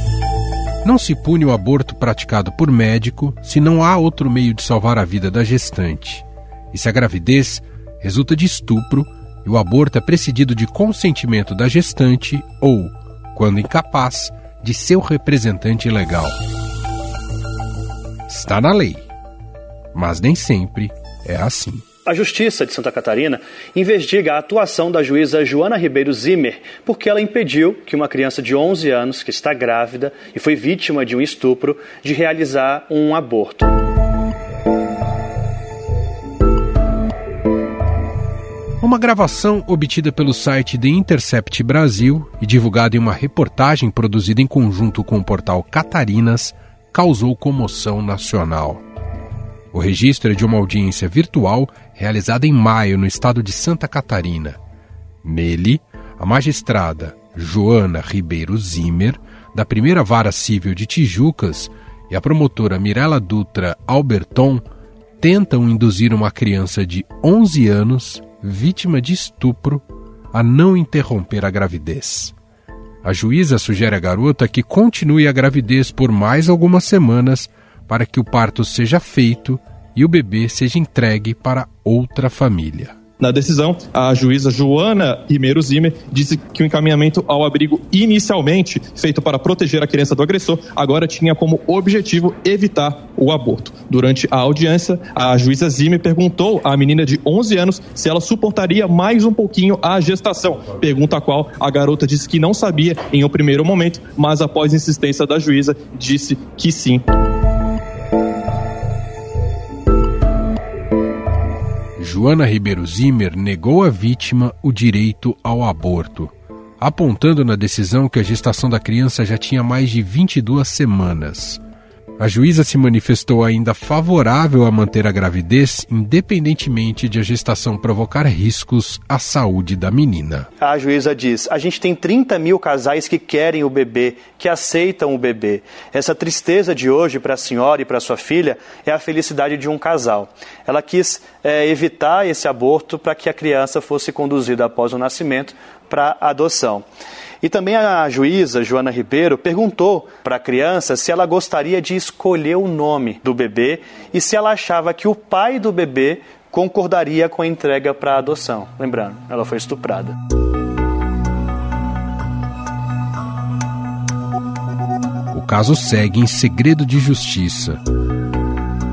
Não se pune o aborto praticado por médico se não há outro meio de salvar a vida da gestante. E se a gravidez resulta de estupro e o aborto é precedido de consentimento da gestante ou, quando incapaz, de seu representante legal. Está na lei, mas nem sempre é assim. A Justiça de Santa Catarina investiga a atuação da juíza Joana Ribeiro Zimmer, porque ela impediu que uma criança de 11 anos, que está grávida e foi vítima de um estupro, de realizar um aborto. Uma gravação obtida pelo site The Intercept Brasil e divulgada em uma reportagem produzida em conjunto com o portal Catarinas causou comoção nacional. O registro é de uma audiência virtual realizada em maio no estado de Santa Catarina. Nele, a magistrada Joana Ribeiro Zimmer, da primeira vara civil de Tijucas, e a promotora Mirela Dutra Alberton tentam induzir uma criança de 11 anos, vítima de estupro, a não interromper a gravidez. A juíza sugere à garota que continue a gravidez por mais algumas semanas para que o parto seja feito e o bebê seja entregue para outra família. Na decisão, a juíza Joana Ribeiro Zimmer disse que o encaminhamento ao abrigo inicialmente feito para proteger a criança do agressor agora tinha como objetivo evitar o aborto. Durante a audiência, a juíza Zimmer perguntou à menina de 11 anos se ela suportaria mais um pouquinho a gestação. Pergunta a qual a garota disse que não sabia em um primeiro momento, mas após insistência da juíza, disse que sim. Joana Ribeiro Zimmer negou à vítima o direito ao aborto, apontando na decisão que a gestação da criança já tinha mais de 22 semanas. A juíza se manifestou ainda favorável a manter a gravidez, independentemente de a gestação provocar riscos à saúde da menina. A juíza diz: a gente tem 30 mil casais que querem o bebê, que aceitam o bebê. Essa tristeza de hoje para a senhora e para sua filha é a felicidade de um casal. Ela quis é, evitar esse aborto para que a criança fosse conduzida após o nascimento para adoção. E também a juíza Joana Ribeiro perguntou para a criança se ela gostaria de escolher o nome do bebê e se ela achava que o pai do bebê concordaria com a entrega para adoção. Lembrando, ela foi estuprada. O caso segue em segredo de justiça.